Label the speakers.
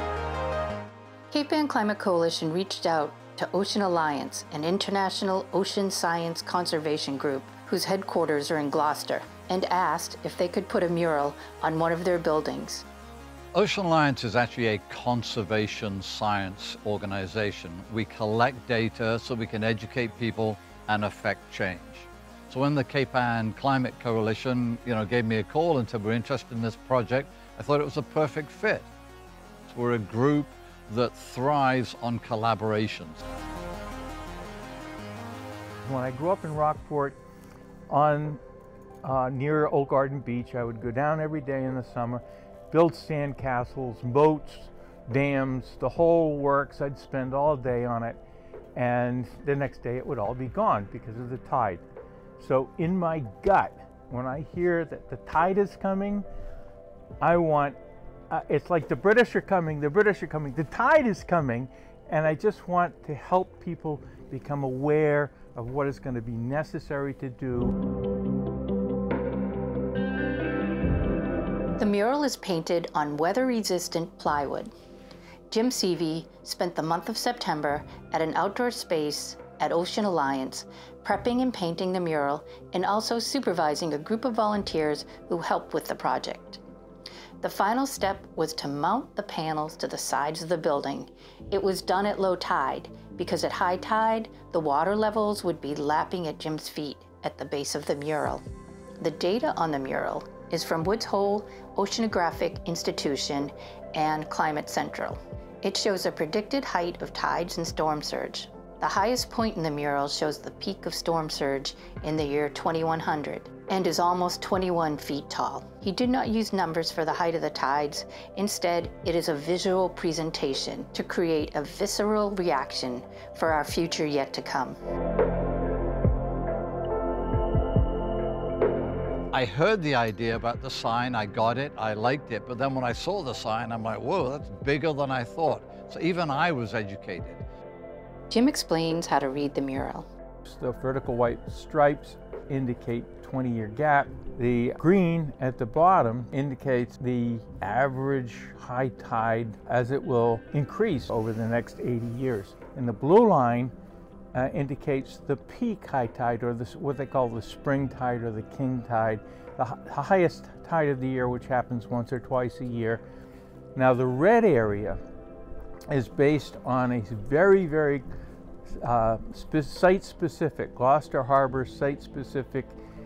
Speaker 1: Cape Ann Climate Coalition reached out to Ocean Alliance, an international ocean science conservation group whose headquarters are in Gloucester, and asked if they could put a mural on one of their buildings.
Speaker 2: Ocean Alliance is actually a conservation science organization. We collect data so we can educate people and affect change. So when the Cape Ann Climate Coalition you know, gave me a call and said we're interested in this project, I thought it was a perfect fit. So we're a group that thrives on collaborations.
Speaker 3: When I grew up in Rockport on uh, near Old Garden Beach, I would go down every day in the summer, build sand castles, boats, dams, the whole works. I'd spend all day on it. And the next day it would all be gone because of the tide. So in my gut, when I hear that the tide is coming, I want uh, it's like the British are coming, the British are coming, the tide is coming, and I just want to help people become aware of what is going to be necessary to do.
Speaker 1: Mural is painted on weather-resistant plywood. Jim Seavey spent the month of September at an outdoor space at Ocean Alliance, prepping and painting the mural and also supervising a group of volunteers who helped with the project. The final step was to mount the panels to the sides of the building. It was done at low tide because at high tide, the water levels would be lapping at Jim's feet at the base of the mural. The data on the mural is from Woods Hole Oceanographic Institution and Climate Central. It shows a predicted height of tides and storm surge. The highest point in the mural shows the peak of storm surge in the year 2100 and is almost 21 feet tall. He did not use numbers for the height of the tides. Instead, it is a visual presentation to create a visceral reaction for our future yet to come.
Speaker 2: I heard the idea about the sign, I got it, I liked it, but then when I saw the sign, I'm like, whoa, that's bigger than I thought. So even I was educated.
Speaker 1: Jim explains how to read the mural.
Speaker 3: The vertical white stripes indicate 20 year gap. The green at the bottom indicates the average high tide as it will increase over the next 80 years. And the blue line uh, indicates the peak high tide or this, what they call the spring tide or the king tide, the highest tide of the year which happens once or twice a year. Now the red area is based on a very, very uh, spe site-specific, Gloucester Harbor site-specific